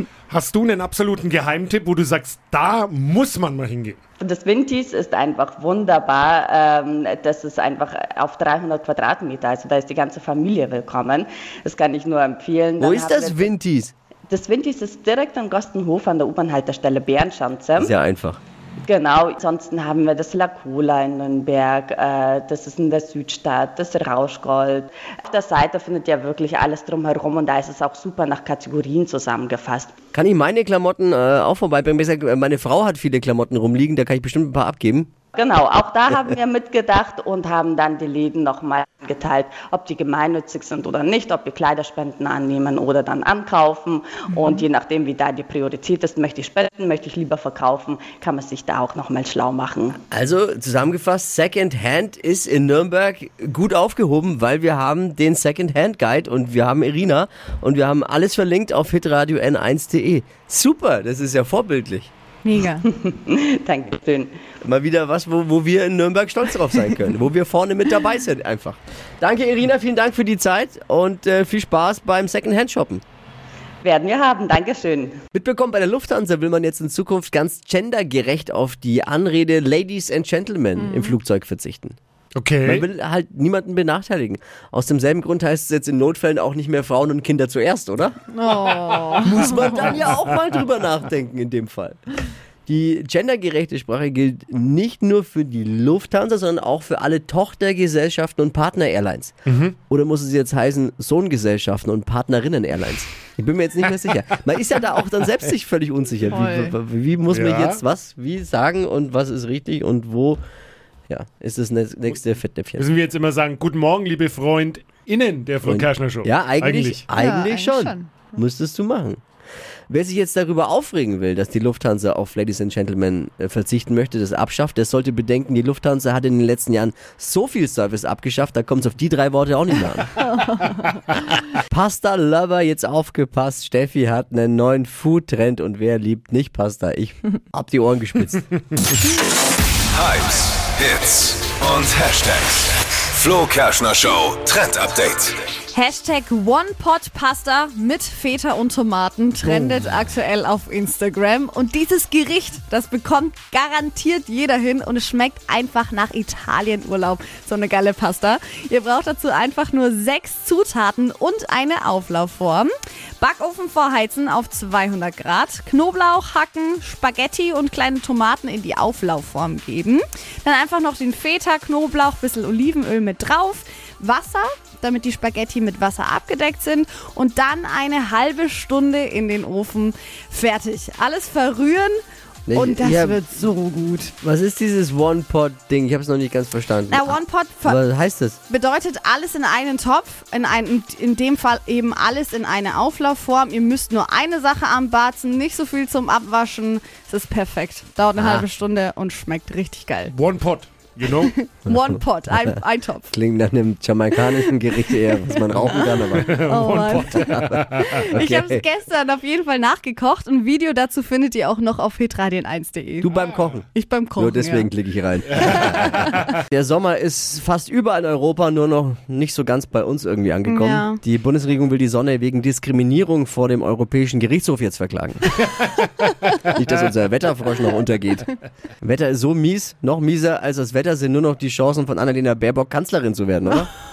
Hast du einen absoluten Geheimtipp, wo du sagst, da muss man mal hingehen? Das Vintis ist einfach wunderbar. Ähm, das ist einfach auf 300 Quadratmeter. Also da ist die ganze Familie willkommen. Das kann ich nur empfehlen. Wo Dann ist das Vintis? Das Vintis ist direkt am Gostenhof an der U-Bahn-Haltestelle Bärenschanze. Sehr einfach. Genau, ansonsten haben wir das La Cola in Nürnberg, äh, das ist in der Südstadt, das Rauschgold. Auf der Seite findet ihr wirklich alles drumherum und da ist es auch super nach Kategorien zusammengefasst. Kann ich meine Klamotten äh, auch vorbeibringen? Meine Frau hat viele Klamotten rumliegen, da kann ich bestimmt ein paar abgeben. Genau, auch da haben wir mitgedacht und haben dann die Läden nochmal geteilt, ob die gemeinnützig sind oder nicht, ob wir Kleiderspenden annehmen oder dann ankaufen. Und je nachdem, wie da die Priorität ist, möchte ich spenden, möchte ich lieber verkaufen, kann man sich da auch nochmal schlau machen. Also zusammengefasst, Secondhand ist in Nürnberg gut aufgehoben, weil wir haben den Secondhand Guide und wir haben Irina und wir haben alles verlinkt auf hitradio n1.de. Super, das ist ja vorbildlich. Mega. Dankeschön. Mal wieder was, wo, wo wir in Nürnberg stolz drauf sein können, wo wir vorne mit dabei sind einfach. Danke Irina, vielen Dank für die Zeit und äh, viel Spaß beim Secondhand Shoppen. Werden wir haben, Dankeschön. Mitbekommen, bei der Lufthansa will man jetzt in Zukunft ganz gendergerecht auf die Anrede Ladies and Gentlemen im Flugzeug verzichten. Man Okay. will halt niemanden benachteiligen. Aus demselben Grund heißt es jetzt in Notfällen auch nicht mehr Frauen und Kinder zuerst, oder? Muss man dann ja auch mal drüber nachdenken in dem Fall. Die gendergerechte Sprache gilt nicht nur für die Lufthansa, sondern auch für alle Tochtergesellschaften und Partner-Airlines. Oder muss es jetzt heißen Sohngesellschaften und Partnerinnen-Airlines? Ich bin mir jetzt nicht mehr sicher. Man ist ja da auch dann selbst sich völlig unsicher. Wie, wie, wie muss man Ja. jetzt was, wie sagen und was ist richtig und wo ja, ist das nä- nächste Fettnäpfchen. Müssen wir jetzt immer sagen, guten Morgen, liebe FreundInnen der Flo Kerschner Show. Ja, eigentlich, eigentlich, eigentlich schon. schon. Müsstest du machen. Wer sich jetzt darüber aufregen will, dass die Lufthansa auf Ladies and Gentlemen äh, verzichten möchte, das abschafft, der sollte bedenken, die Lufthansa hat in den letzten Jahren so viel Service abgeschafft, da kommt es auf die drei Worte auch nicht mehr an. Pasta Lover, jetzt aufgepasst. Steffi hat einen neuen Food-Trend und wer liebt nicht Pasta? Ich hab die Ohren gespitzt. Hypes, Hits und Hashtags. Flo Kerschner Show Trend Update. Hashtag One-Pot-Pasta mit Feta und Tomaten trendet aktuell auf Instagram. Und dieses Gericht, das bekommt garantiert jeder hin und es schmeckt einfach nach Italienurlaub. So eine geile Pasta. Ihr braucht dazu einfach nur sechs Zutaten und eine Auflaufform. Backofen vorheizen auf 200 Grad. Knoblauch hacken, Spaghetti und kleine Tomaten in die Auflaufform geben. Dann einfach noch den Feta, Knoblauch, bisschen Olivenöl mit drauf. Wasser, damit die Spaghetti mit Wasser abgedeckt sind und dann eine halbe Stunde in den Ofen fertig. Alles verrühren Nee, Und das ja, wird so gut. Was ist dieses One-Pot-Ding? Ich habe es noch nicht ganz verstanden. Na, One Pot ver- Was heißt das? bedeutet alles in einen Topf, in, ein, in dem Fall eben alles in eine Auflaufform. Ihr müsst nur eine Sache anbarzen, nicht so viel zum Abwaschen. Es ist perfekt. Dauert eine Ah. halbe Stunde und schmeckt richtig geil. One Pot, you know? One Pot, ein, ein Topf. Klingt nach einem jamaikanischen Gericht eher, was man rauchen kann, aber Oh Mann. Ich habe es gestern auf jeden Fall nachgekocht. Ein Video dazu findet ihr auch noch auf hitradion1.de. du beim Kochen. Ich beim Kochen. Nur deswegen klicke ich rein. Der Sommer ist fast überall in Europa, nur noch nicht so ganz bei uns irgendwie angekommen. Ja. Die Bundesregierung will die Sonne wegen Diskriminierung vor dem Europäischen Gerichtshof jetzt verklagen. nicht, dass unser Wetterfrosch noch untergeht. Wetter ist so mies, noch mieser als das Wetter sind nur noch die Chancen von Annalena Baerbock Kanzlerin zu werden, oder?